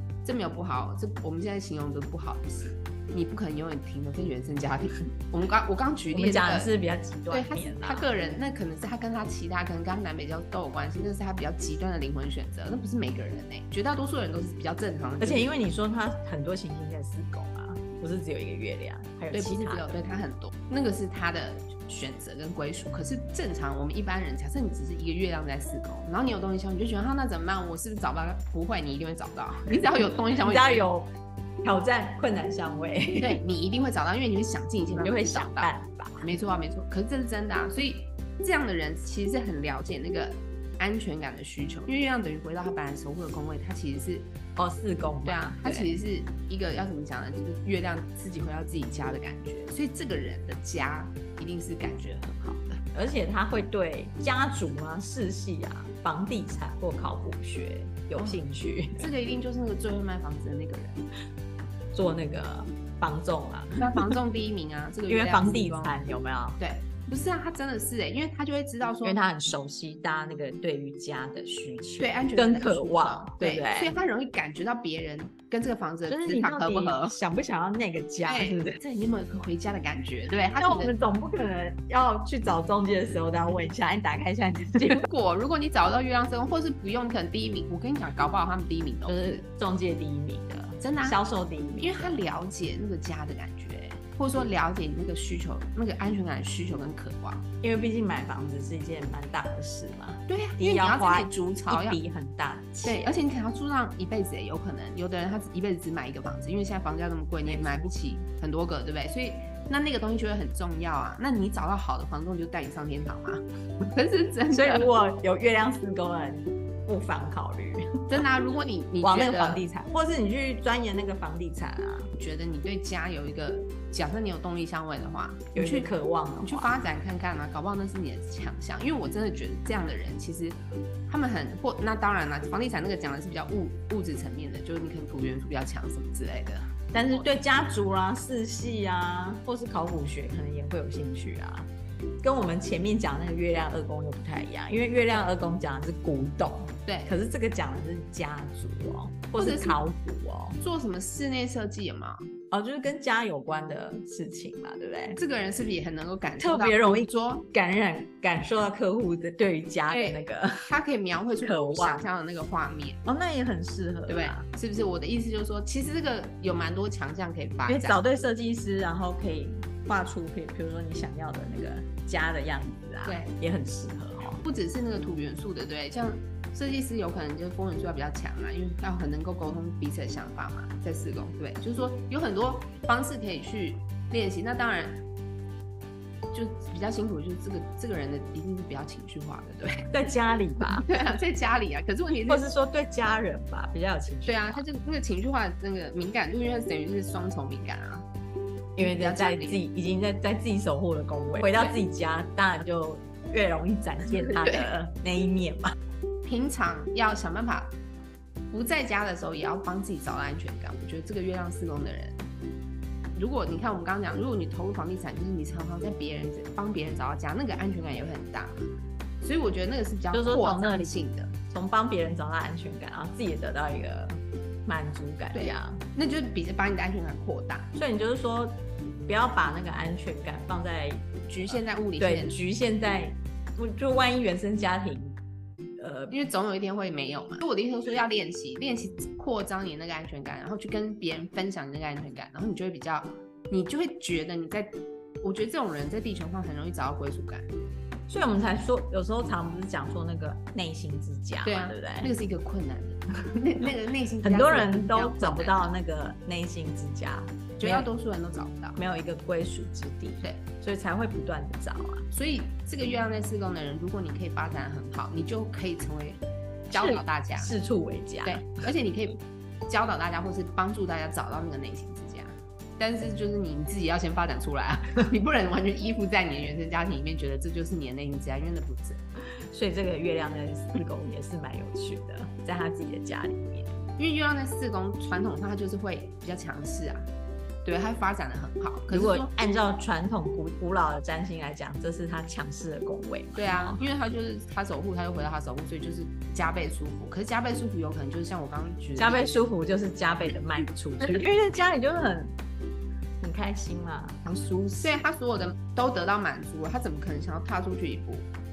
这没有不好，这我们现在形容的不好的是，你不可能永远停留在原生家庭。我们刚我刚举我例们那讲的个是比较极对端他面他啦，个人，那可能是他跟他其他可能跟他南北交都有关系，那是他比较极端的灵魂选择，那不是每个人哎、绝大多数人都是比较正常而的，且因为为你说他很多行星在四宫啊，不是只有一个月亮，还有对，不其是他只有的。对他很多，那个是他的选择跟归属。可是正常我们一般人，假设你只是一个月亮在四宫，然后你有东西相，你就觉得啊哈那怎么办？我是不是找不到？不会，你一定会找到。 你只要有东西相，你只要有挑战、困难相位，对你一定会找到，因为你会想尽一切你办法就会去找想到。办法。没错啊，没错。可是这是真的啊，所以这样的人其实是很了解那个安全感的需求，因为月亮等于回到他本来守护的宫位，他其实是哦，四宫嘛对啊，他实其实是一个要怎么讲呢？就是月亮自己回到自己家的感觉，所以这个人的家一定是感觉很好的。而且他会对家族啊、世系啊、房地产或考古学有兴趣，这个一定就是那个最会卖房子的那个人， 哦做那个房仲啊，那房仲第一名啊，这个因为月亮房之地光产有没有？对，不是啊，他真的是哎、因为他就会知道因说为他很熟悉大家那个对于家的需求，对安全跟感的渴需求望对，对不对所以他容易感觉到别人跟这个房子的就是磁你场到合不合底。想不想要那个家，对是不是？这里有没有一个回家的感觉？对，他那我可能们总不可能要去找中介的时候都要问一下，你打开一下你自 己，如果如果你找到月亮之宫，或是不用，可能第一名，我跟你讲，搞不好他们第一名都就是是中介第一名的，真的啊、销售第一名，因为他了解那个家的感觉，嗯或者说了解你那个需求、那个安全感的需求跟渴望。因为毕竟买房子是一件蛮大的事嘛，对呀、啊，第一因为你要要花自己筑巢，一要笔很大的钱，对，而且你可能要住上一辈子也有可能。有的人他只一辈子只买一个房子，因为现在房价那么贵，你也买不起很多个，对不对？所以那那个东西就会很重要啊。那你找到好的房东就带你上天堂嘛，真 是真的。所以如果有月亮四宫的人，不妨考虑真的、啊，如果你你往那觉个房得地产，或是你去钻研那个房地产啊，觉得你对家有一个，假设你有动力相位的话，有你去去渴望哦你的去话，发展看看啊，搞不好那是你的强项。因为我真的觉得这样的人，其实他们很或那当然啦，房地产那个讲的是比较物物质层面的，就是你可能土元素比较强什么之类的。但是对家族啦、世系啊，或是考古学，可能也会有兴趣啊。跟我们前面讲那个月亮二宫又不太一样，因为月亮二宫讲的是古董，对，可是这个讲的是家族哦，或或是者是考古哦，做什么室内设计有没有？哦，就是跟家有关的事情嘛，对不对？这个人是不是也很能够感受特到？别容易说感染感受到客户的对于家的那个，他可以描绘出渴我望啊想象的那个画面，哦，那也很适合啦，对不对？是不是？我的意思就是说，其实这个有蛮多强项可以发因为找展。对设计师，然后可以画出，比比如说你想要的那个家的样子啊，对，也很适合哦。不只是那个土元素的，对，像设计师有可能就是风元素要比较强啊，因为要很能够沟通彼此的想法嘛，在施工，对，就是说呃有很多方式可以去练习。那当然。呃就比较辛苦，就是这个这个人的一定是比较情绪化的，对在家里 吧，对啊，在家里啊。可是问题是或是说对家人吧，比较有情绪。对啊，他这个那个情绪化的那个敏感度，因为它等于是双重敏感啊。因为在在比较家里自己已经在在自己守护的宫位，回到自己家，当然就越容易展 现他的那一面嘛。平常要想办法不在家的时候，也要帮自己找到安全感。我觉得这个月亮四宫的人，如果你看我们刚刚讲，如果你投入房地产，就是你常常在别人帮别人找到家，那个安全感也会很大。所以我觉得那个是比较就是说扩从那张里性的，从帮别人找到安全感，然后自己也得到一个满足感，这对样。那就是比把你的安全感扩大，所以你就是说，不要把那个安全感放在局限在物理对限制，局限在，不就万一原生家庭，呃，因为总有一天会没有嘛。所以我的意思是说要练习，练习扩张你那个安全感，然后去跟别人分享你那个安全感，然后你就会比较，你就会觉得你在，我觉得这种人在地球上很容易找到归属感。所以我们才说，有时候常不是讲说那个内心之家嘛，对啊，对不那对？个是一个困难的，那那个内心比较很多困难人都找不，比较到困那个内心之家，难绝大多数人都找不到。没有一个归属之地，对，所以才会不断的找啊。所以这个月亮在四宫的人，如果你可以发展得很好，你就可以成为教导大家，四处为家，啊 对，而且你可以教导大家，或是帮助大家找到那个内心之家。但是就是你自己要先发展出来啊， 你不能完全依附在你的原生家庭里面，觉得这就是你的内心之家，因为那不是。所以这个月亮的四宫也是蛮有趣的，在他自己的家里面，因为月亮在四宫，传统上它就是会比较强势啊，对，它发展的很好。可如是果说按照传统古古老的占星来讲，这是他强势的宫位嘛，对啊，因为他就是他守护，他就回到他守护，所以就是加倍舒服。可是加倍舒服有可能就是像我刚刚举的加倍舒服就是加倍的卖不出 去，因为在家里就很很开心嘛，常舒适，所以他所有的都得到满足了，他怎么可能想要踏出去一步？